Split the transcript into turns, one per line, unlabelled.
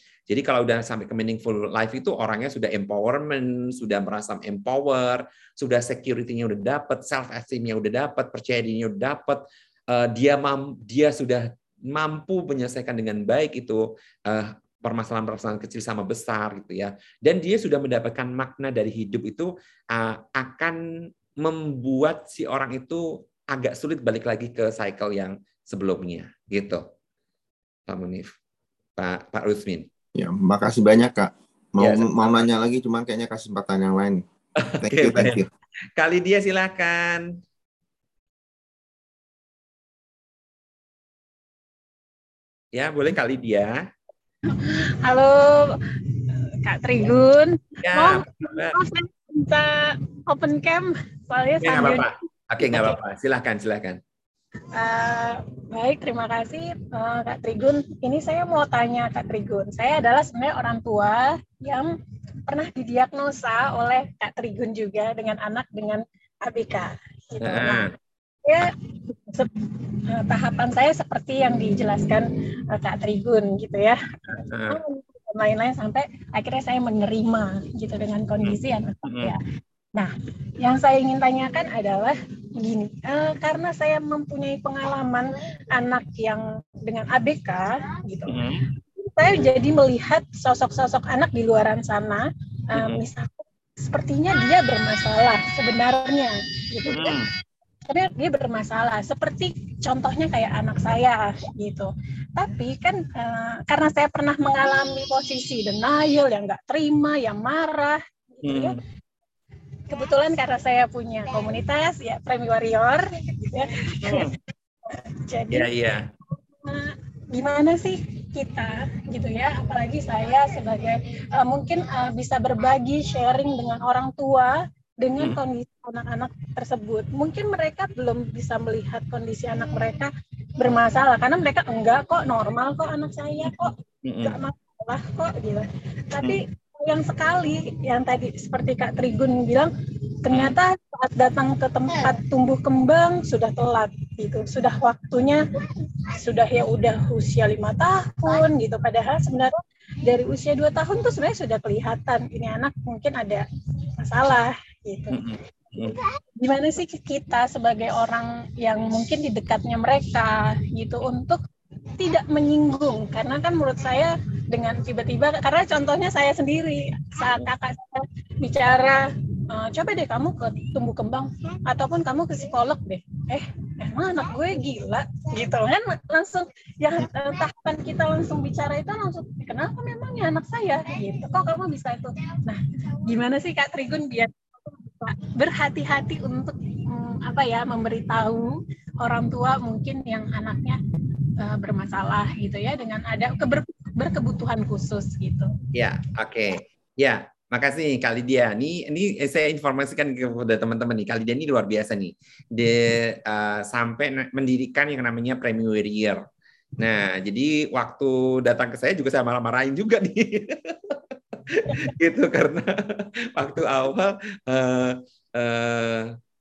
Jadi kalau udah sampai ke meaningful life itu orangnya sudah empowerment, sudah merasa empower, sudah security-nya udah dapat, self esteem-nya udah dapat, percaya dirinya udah dapat, uh, dia mam, dia sudah mampu menyelesaikan dengan baik itu uh, permasalahan-permasalahan kecil sama besar gitu ya. Dan dia sudah mendapatkan makna dari hidup itu uh, akan membuat si orang itu agak sulit balik lagi ke cycle yang sebelumnya gitu. Pak Munif, Pak Pak Rusmin.
Ya, makasih banyak Kak. Mau ya, mau nanya lagi cuman kayaknya kasih kesempatan yang lain. Thank okay, you, thank you.
Kali dia silakan. Ya, boleh kali dia.
Halo, Kak Trigun. Ya, mau, saya minta open cam soalnya ya,
sambil. Apa -apa. Oke, nggak apa-apa. Silahkan, silahkan.
Uh, baik, terima kasih uh, Kak Trigun. Ini saya mau tanya Kak Trigun. Saya adalah sebenarnya orang tua yang pernah didiagnosa oleh Kak Trigun juga dengan anak dengan ABK. Gitu. Uh. Nah, ya uh, tahapan saya seperti yang dijelaskan uh, Kak Trigun gitu ya. Lain-lain sampai akhirnya saya menerima gitu dengan kondisi anak saya. Nah, yang saya ingin tanyakan adalah gini, uh, karena saya mempunyai pengalaman anak yang dengan ABK gitu, mm. saya jadi melihat sosok-sosok anak di luaran sana, uh, misalnya sepertinya dia bermasalah sebenarnya gitu kan tapi dia bermasalah seperti contohnya kayak anak saya gitu tapi kan uh, karena saya pernah mengalami posisi denial yang nggak terima yang marah gitu ya. hmm. ya kebetulan karena saya punya komunitas ya Premi Warrior gitu ya hmm. jadi yeah, yeah. Uh, gimana sih kita gitu ya apalagi saya sebagai uh, mungkin uh, bisa berbagi sharing dengan orang tua dengan hmm. kondisi anak-anak tersebut. Mungkin mereka belum bisa melihat kondisi anak mereka bermasalah karena mereka enggak kok normal kok anak saya kok enggak masalah kok gitu. Tapi yang sekali yang tadi seperti Kak Trigun bilang ternyata saat datang ke tempat tumbuh kembang sudah telat gitu sudah waktunya sudah ya udah usia lima tahun gitu padahal sebenarnya dari usia dua tahun tuh sebenarnya sudah kelihatan ini anak mungkin ada masalah gitu. Gimana sih kita sebagai orang yang mungkin di dekatnya mereka gitu untuk tidak menyinggung? Karena kan menurut saya dengan tiba-tiba karena contohnya saya sendiri saat kakak saya bicara e, coba deh kamu ke tumbuh kembang ataupun kamu ke psikolog deh. Eh emang anak gue gila? Gitu kan langsung yang tahapan kita langsung bicara itu langsung kenapa memangnya anak saya? Gitu kok kamu bisa itu? Nah gimana sih kak Trigun biar berhati-hati untuk um, apa ya memberitahu orang tua mungkin yang anaknya uh, bermasalah gitu ya dengan ada keber, berkebutuhan khusus gitu.
Ya, oke. Okay. Ya, Makasih Kak Lydia. Ini ini saya informasikan kepada teman-teman nih. Kak Lydia ini luar biasa nih. Dia uh, sampai mendirikan yang namanya Premier Year. Nah, jadi waktu datang ke saya juga saya marah-marahin juga nih. gitu karena waktu awal uh, uh,